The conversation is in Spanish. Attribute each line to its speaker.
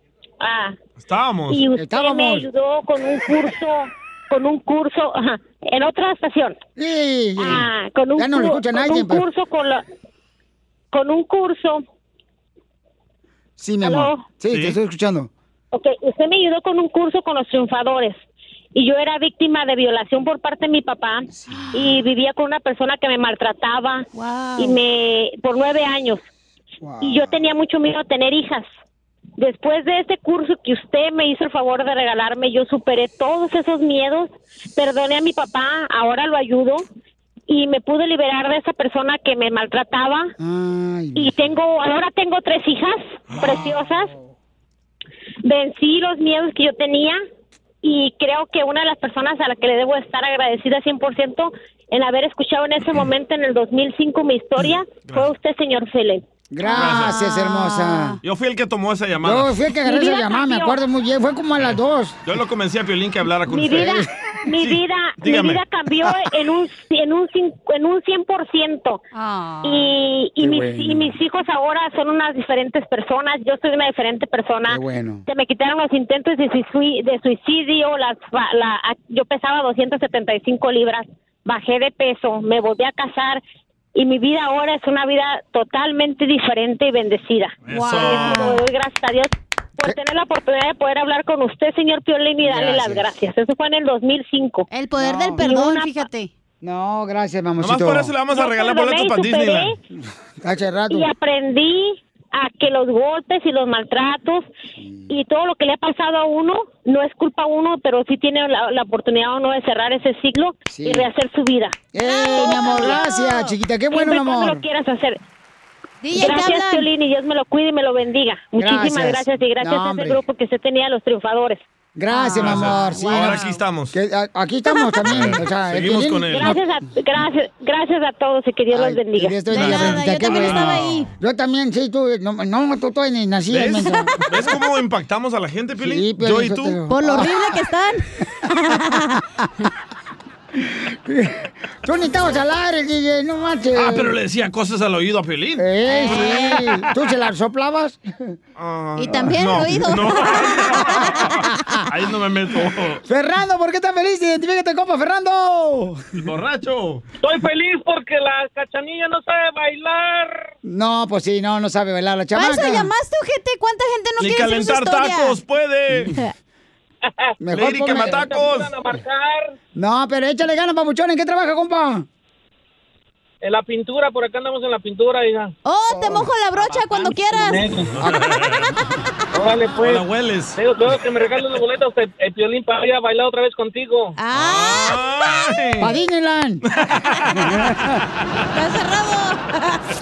Speaker 1: Ah,
Speaker 2: Estábamos.
Speaker 1: y usted me ayudó con un curso, con un curso ajá, en otra estación. Ah, con un,
Speaker 3: Ya no lo
Speaker 1: cur-
Speaker 3: escucha
Speaker 1: con
Speaker 3: nadie,
Speaker 1: un
Speaker 3: pero-
Speaker 1: curso con la- con un curso
Speaker 3: Sí, mi amor.
Speaker 1: Aló.
Speaker 3: Sí, te estoy escuchando.
Speaker 1: Ok, usted me ayudó con un curso con los triunfadores y yo era víctima de violación por parte de mi papá y vivía con una persona que me maltrataba y me por nueve años y yo tenía mucho miedo a tener hijas. Después de este curso que usted me hizo el favor de regalarme, yo superé todos esos miedos, perdoné a mi papá, ahora lo ayudo y me pude liberar de esa persona que me maltrataba y tengo ahora tengo tres
Speaker 3: Ah.
Speaker 1: hijas preciosas vencí los miedos que yo tenía y creo que una de las personas a la que le debo estar agradecida 100% en haber escuchado en ese momento en el 2005 mi historia fue usted señor Félix
Speaker 3: Gracias, hermosa.
Speaker 2: Yo fui el que tomó esa llamada. Eh,
Speaker 3: Yo fui el que
Speaker 1: Ah.
Speaker 3: agarré
Speaker 1: Mi
Speaker 3: esa
Speaker 1: vida
Speaker 3: llamada, me
Speaker 1: cambió.
Speaker 3: acuerdo muy bien. Fue como a las dos.
Speaker 2: Yo lo convencí a Piolín que hablara con
Speaker 1: mi
Speaker 2: usted.
Speaker 1: vida mi vida mi
Speaker 2: dígame.
Speaker 1: vida cambió en un en un cin- en un 100% y y
Speaker 4: Qué
Speaker 1: mis,
Speaker 4: bueno.
Speaker 1: y mis hijos ahora son unas diferentes personas yo soy una diferente persona
Speaker 4: bueno.
Speaker 1: se me quitaron los intentos de, suicui- de suicidio, las, fa- la, a- yo pesaba 275 libras, bajé de peso, me volví a casar y mi vida ahora es una vida totalmente diferente y bendecida.
Speaker 4: Eso.
Speaker 1: Te doy gracias a Dios por tener la oportunidad de poder hablar con usted, señor Piolín, y darle las gracias. Eso fue en el 2005. El poder del
Speaker 5: perdón,
Speaker 1: fíjate.
Speaker 3: No, gracias, mamacito.
Speaker 1: Nomás por eso le vamos a Yo regalar perdoné boletos y para superé.
Speaker 3: Hace rato.
Speaker 1: Y aprendí a que los golpes y los maltratos y todo lo que le ha pasado a uno no es culpa a uno, pero sí tiene la, la oportunidad uno de cerrar ese ciclo
Speaker 3: Sí.
Speaker 1: y rehacer su vida.
Speaker 3: ¡Eh, mi amor! Gracias, chiquita. Qué bueno, mi
Speaker 1: Siempre y cuando
Speaker 3: amor.
Speaker 1: lo quieras hacer.
Speaker 3: DJ, te
Speaker 1: gracias,
Speaker 3: hablan.
Speaker 1: Piolín, y Dios me lo cuide y me lo bendiga. Muchísimas
Speaker 3: Gracias.
Speaker 1: gracias, y gracias
Speaker 3: No,
Speaker 1: a
Speaker 3: hombre.
Speaker 1: ese grupo que usted tenía, los triunfadores.
Speaker 3: Gracias, mi amor. Sí,
Speaker 2: Ahora
Speaker 3: no,
Speaker 2: aquí estamos.
Speaker 3: Que, a- aquí estamos también. O sea, el
Speaker 2: Seguimos
Speaker 3: Piolín-
Speaker 2: con él.
Speaker 1: Gracias a, gracias, gracias a todos y que Dios los bendiga.
Speaker 3: Dios te bendiga, Bernita, qué bueno. Yo también, sí, tú. No, no, tú todavía ni nací.
Speaker 2: ¿Ves?
Speaker 3: menso.
Speaker 2: ¿Ves cómo impactamos a la gente, Pili?
Speaker 3: Sí, Piolín
Speaker 2: Yo y
Speaker 3: Sotelo.
Speaker 2: tú. Ah.
Speaker 3: Por lo horrible
Speaker 5: que están.
Speaker 3: Tú ni estabas al aire, DJ, no manches.
Speaker 2: Ah, pero le decía cosas al oído a Piolín. Ah.
Speaker 3: Eh, sí. ¿Tú se las soplabas?
Speaker 2: Y también no, al oído. no. Ahí no me meto.
Speaker 3: Fernando, ¿por qué estás feliz? Identifícate, compa, Fernando.
Speaker 2: El borracho.
Speaker 6: Estoy feliz porque la cachanilla no sabe bailar.
Speaker 3: No, pues sí, no, no sabe bailar la
Speaker 5: ¿Para
Speaker 3: chamaca.
Speaker 5: eso llamaste, ojete? ¿Cuánta gente no
Speaker 3: Ni
Speaker 5: quiere hacer su
Speaker 3: calentar
Speaker 5: historia?
Speaker 3: tacos,
Speaker 2: puede.
Speaker 3: Mejor Lady ponme- Camatacos. No, pero échale ganas, papuchón. ¿En qué trabaja, compa?
Speaker 6: En la pintura, por acá andamos en la pintura, hija.
Speaker 5: Oh, te mojo la brocha cuando quieras.
Speaker 6: Órale, pues.
Speaker 2: Ahora hueles.
Speaker 6: Tengo, tengo que me regalen los boletos el, el violín para ir a bailar otra vez contigo.
Speaker 2: Ah.
Speaker 3: Pa' Disneyland.